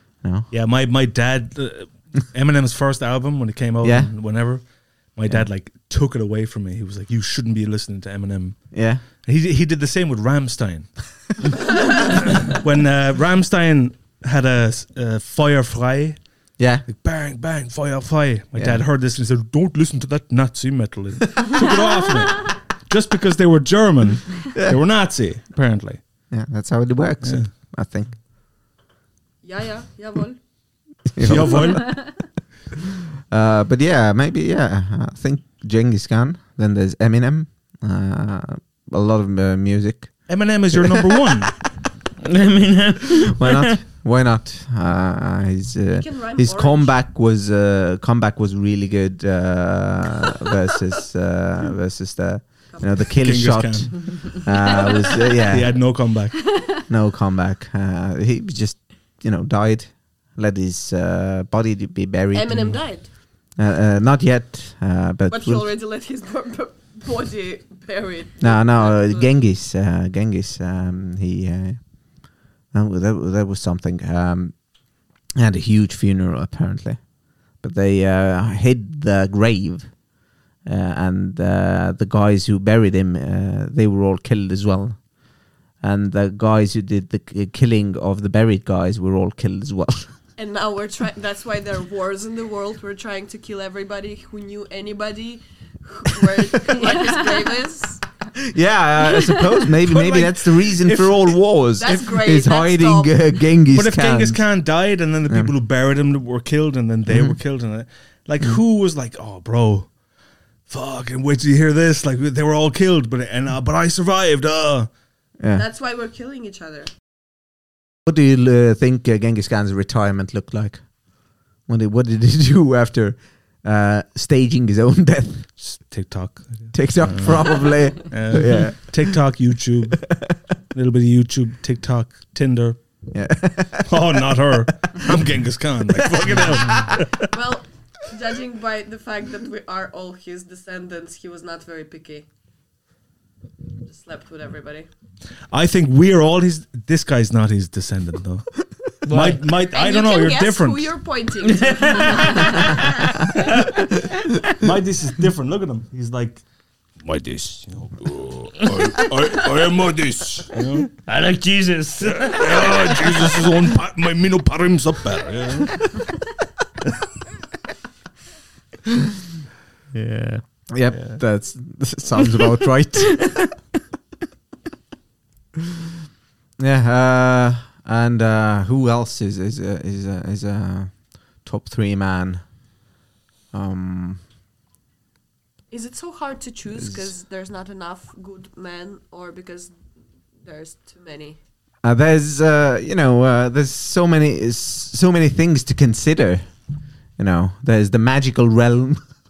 You know, Yeah, my my dad, uh, Eminem's first album when it came out, Yeah. and whenever, my dad like took it away from me. He was like, "You shouldn't be listening to Eminem." yeah. And he he did the same with Ramstein. when uh, Ramstein had a, s- a Fire Fry, Yeah, like bang bang Fire Fry, my Yeah. dad heard this and he said, "Don't listen to that Nazi metal." And took it off me. Just because they were German, they were Nazi apparently. yeah, that's how it works. Yeah. I think. Yeah, yeah, jawohl. Jawohl. Uh, but yeah, maybe yeah. I think Genghis Khan. Then there's Eminem. Uh, a lot of uh, music. Eminem is your number one. uh, Why not? Why not? Uh, his uh, can rhyme his orange. comeback was uh, comeback was really good uh, versus uh, versus the you know the killer Genghis shot. Khan. Uh, was, uh, yeah, He had no comeback. no comeback. Uh, he just you know died. Let his uh, body to be buried. Eminem died, Uh, uh, not yet, uh, but, but he we'll- already let his bo- bo- body buried. No, no, uh, Mm. Genghis, uh, Genghis. Um, he uh, that, wa- that, wa- that was something. Um, he had a huge funeral apparently, but they uh, hid the grave, uh, and uh, the guys who buried him, uh, they were all killed as well, and the guys who did the k- killing of the buried guys were all killed as well. And now we're trying. That's why there are wars in the world. We're trying to kill everybody who knew anybody who, where where his grave is. yeah, I, I suppose maybe But maybe like, that's the reason if- for all wars. That's If- great, Is that's hiding dumb. uh, Genghis But if Khan. Genghis Khan died and then the people who buried him were killed and then Mm-hmm. they were killed and uh, like who was like, oh bro, fuck, and wait till you hear this. Like they were all killed, but and uh, but I survived. Uh. Yeah. That's why we're killing each other. What do you uh, think uh, Genghis Khan's retirement looked like? What did, what did he do after uh, staging his own death? S- TikTok, TikTok, probably. uh, yeah, TikTok, YouTube, a little bit of YouTube, TikTok, Tinder. yeah. Oh, not her. I'm Genghis Khan. Like, fucking hell. Well, judging by the fact that we are all his descendants, he was not very picky. Just slept with everybody. I think we're all his. This guy's not his descendant though. My, my, I don't And you know. can You're guess different. Who you're pointing? to. My dish is different. Look at him. He's like my dish. You know, "Oh, I, I, I am my dish. You know? I like Jesus. Ah, Jesus is on pa- my mino parim's up there. you know? yeah. Yep, that's that sounds about right. yeah, uh, and uh, who else is is a, is a, is a top three man? Um, Is it so hard to choose because there's not enough good men, or because there's too many? Uh, there's, uh, you know, uh, there's so many, s- so many things to consider. You know, there's the magical realm.